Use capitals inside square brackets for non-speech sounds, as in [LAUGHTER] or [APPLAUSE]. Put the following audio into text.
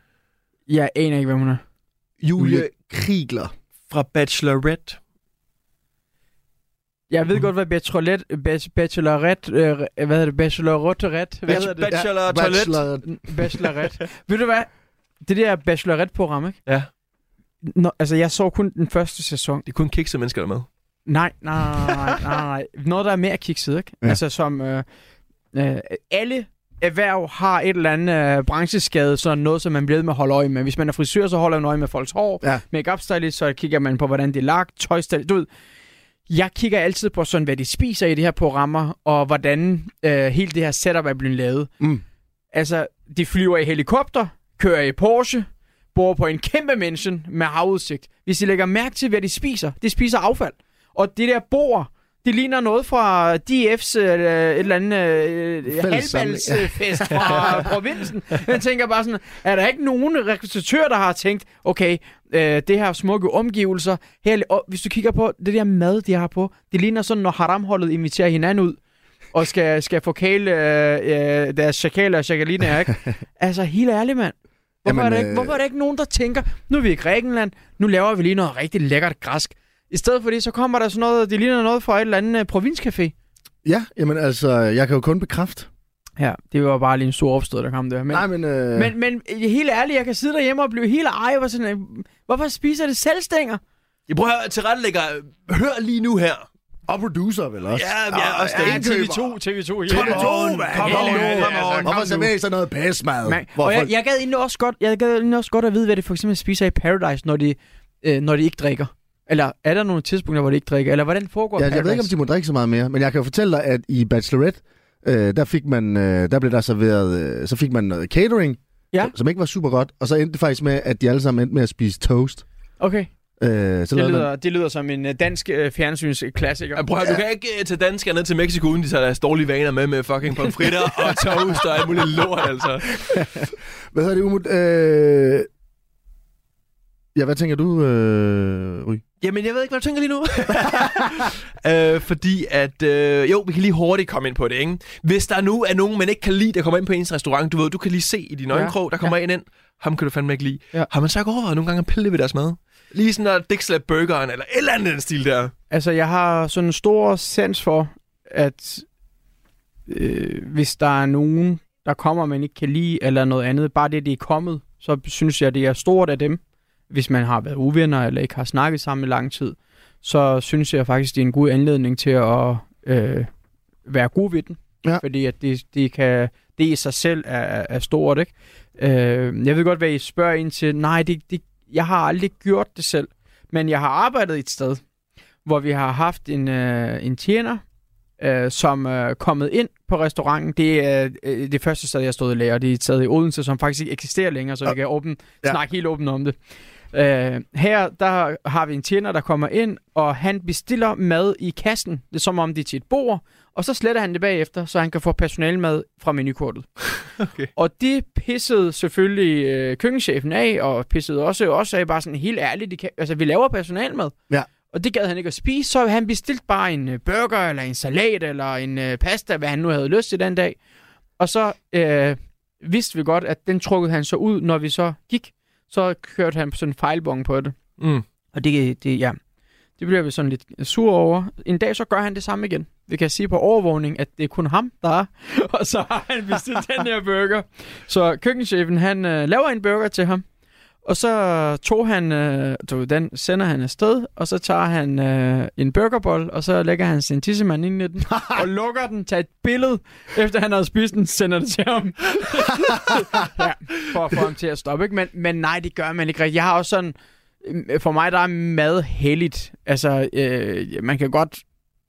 Jeg aner ikke, hvem hun er. Julie Krigler. fra Bachelorette. Jeg ved godt, hvad bachelorette, bas- bachelorette, øh, hvad hedder det, bachelorette, ret, hvad hedder det? Bachelor Ja, Toilet. Bachelor Bachelorette. ved du hvad? Det der bachelorette-program, ikke? Ja. Nå, altså, jeg så kun den første sæson. Det er kun kikse mennesker, der er med. Nej, nej, nej, nej. Noget, der er mere kikset, ikke? Ja. Ja. Altså, som øh, øh, alle erhverv har et eller andet øh, brancheskade, sådan noget, som man bliver ved med at holde øje med. Hvis man er frisør, så holder man øje med folks hår. Ja. Make-up stylist, så kigger man på, hvordan det er lagt. Tøjstylist, du ved. Jeg kigger altid på sådan, hvad de spiser i det her programmer, og hvordan øh, hele det her setup er blevet lavet. Mm. Altså, de flyver i helikopter, kører i Porsche, bor på en kæmpe mansion med havudsigt. Hvis I lægger mærke til, hvad de spiser, de spiser affald. Og det der bord, det ligner noget fra DF's øh, et eller andet øh, Fællessamling. halvbalsfest fra provinsen. Man tænker bare sådan, er der ikke nogen rekrutatør, der har tænkt, okay, øh, det her smukke omgivelser, her, og hvis du kigger på det der mad, de har på, det ligner sådan, når haramholdet inviterer hinanden ud og skal, skal forkæle øh, øh, deres chakaler og chakaliner, ikke? [LAUGHS] Altså, helt ærligt, mand. Hvorfor, Jamen, Jamen, er der ikke, øh, hvorfor er der ikke nogen, der tænker, nu er vi i Grækenland, nu laver vi lige noget rigtig lækkert græsk. I stedet for det, så kommer der sådan noget, det ligner noget fra et eller andet øh, provinscafé. Ja, jamen altså, jeg kan jo kun bekræfte. Ja, det var bare lige en stor opstød, der kom der. Men, Nej, men... Øh... men, men øh, helt ærligt, jeg kan sidde derhjemme og blive helt ej, og sådan, øh, hvorfor spiser det selvstænger? Jeg prøver at høre, tilrettelægger. Hør lige nu her. Og producer vel også. Ja, vi er også derinde. TV2. TV2, Kom Come on, on, mand. come Helt on, ærligt, come on. altså, kom Hvorfor nu. serverer I sådan noget pæsmad? Man, Hvor og jeg, folk- jeg gad egentlig også godt, jeg gad egentlig også godt at vide, hvad det for eksempel spiser i Paradise, når de, øh, når de ikke drikker. Eller er der nogle tidspunkter, hvor de ikke drikker? Eller hvordan foregår Ja, Paradise? jeg ved ikke, om de må drikke så meget mere, men jeg kan jo fortælle dig, at i Bachelorette, øh, der, fik man, øh, der blev der serveret, øh, så fik man noget catering, Ja. som, som ikke var super godt, og så endte det faktisk med, at de alle sammen endte med at spise toast. Okay, Øh, så det lavede man, lyder, det lyder som en øh, dansk øh, fjernsynsklassiker. Ja, prøv at høre, du kan ikke øh, tage danskere ned til Mexico, uden de tager deres dårlige vaner med med fucking pomfritter og toast og alt muligt lort, altså. [LAUGHS] hvad hedder det, Umut? Øh, ja, hvad tænker du, øh, Ry? Jamen, jeg ved ikke, hvad du tænker lige nu. [LAUGHS] øh, fordi at... Øh, jo, vi kan lige hurtigt komme ind på det, ikke? Hvis der nu er nogen, man ikke kan lide, der kommer ind på ens restaurant, du ved, du kan lige se i din Ja, øjenkrog, der kommer en ind, ham kan du fandme ikke lide. Ja. Har man så ikke overvejet nogle gange at pille lidt ved deres mad? Lige sådan at dæksle burgeren, eller et eller andet i den stil der. Altså, jeg har sådan en stor sans for, at øh, hvis der er nogen, der kommer, man ikke kan lide, eller noget andet, bare det, det er kommet, så synes jeg, det er stort af dem. Hvis man har været uvenner, eller ikke har snakket sammen i lang tid, så synes jeg faktisk, det er en god anledning til at øh, være god ved den. Ja. Fordi at det, det, kan, det i sig selv er, er- er stort, ikke? Øh, jeg ved godt, hvad I spørger ind til. Nej, det, det, jeg har aldrig gjort det selv. Men jeg har arbejdet et sted, hvor vi har haft en, øh, en tjener, øh, som er øh, kommet ind på restauranten. Det er øh, det første sted, jeg stod i lære, og det er et sted i Odense, som faktisk ikke eksisterer længere, så vi kan åbne, Ja. ja. snakke helt åbent om det. Øh, her der har vi en tjener, der kommer ind, og han bestiller mad i kassen, det er som om det er til et bord, og så sletter han det bagefter, så han kan få personalmad fra menukortet. Okay. Og det pissede selvfølgelig øh, køkkenchefen af, og pissede også også af, bare sådan helt ærligt, de kan, altså vi laver personalmad. Ja. Og det gad han ikke at spise, så han bestilte bare en øh, burger, eller en salat, eller en øh, pasta, hvad han nu havde lyst til den dag. Og så øh, vidste vi godt, at den trukkede han så ud, når vi så gik. Så kørte han sådan en fejlbong på det. Mm. Og det, det, ja, det bliver vi sådan lidt sur over. En dag så gør han det samme igen. Vi kan sige på overvågning, at det er kun ham, der er. [LAUGHS] Og så har han bestilt den her burger. Så køkkenchefen, han øh, laver en burger til ham. Og så tog han, øh, tog den sender han afsted, og så tager han øh, en burgerbold, og så lægger han sin tissemand ind i den, og lukker den, tager et billede, efter han havde spist den, sender det til ham. ja, for at få ham til at stoppe, ikke? Men, men nej, det gør man ikke rigtigt. Jeg har også sådan, øh, for mig der er mad heldigt. Altså, øh, man kan godt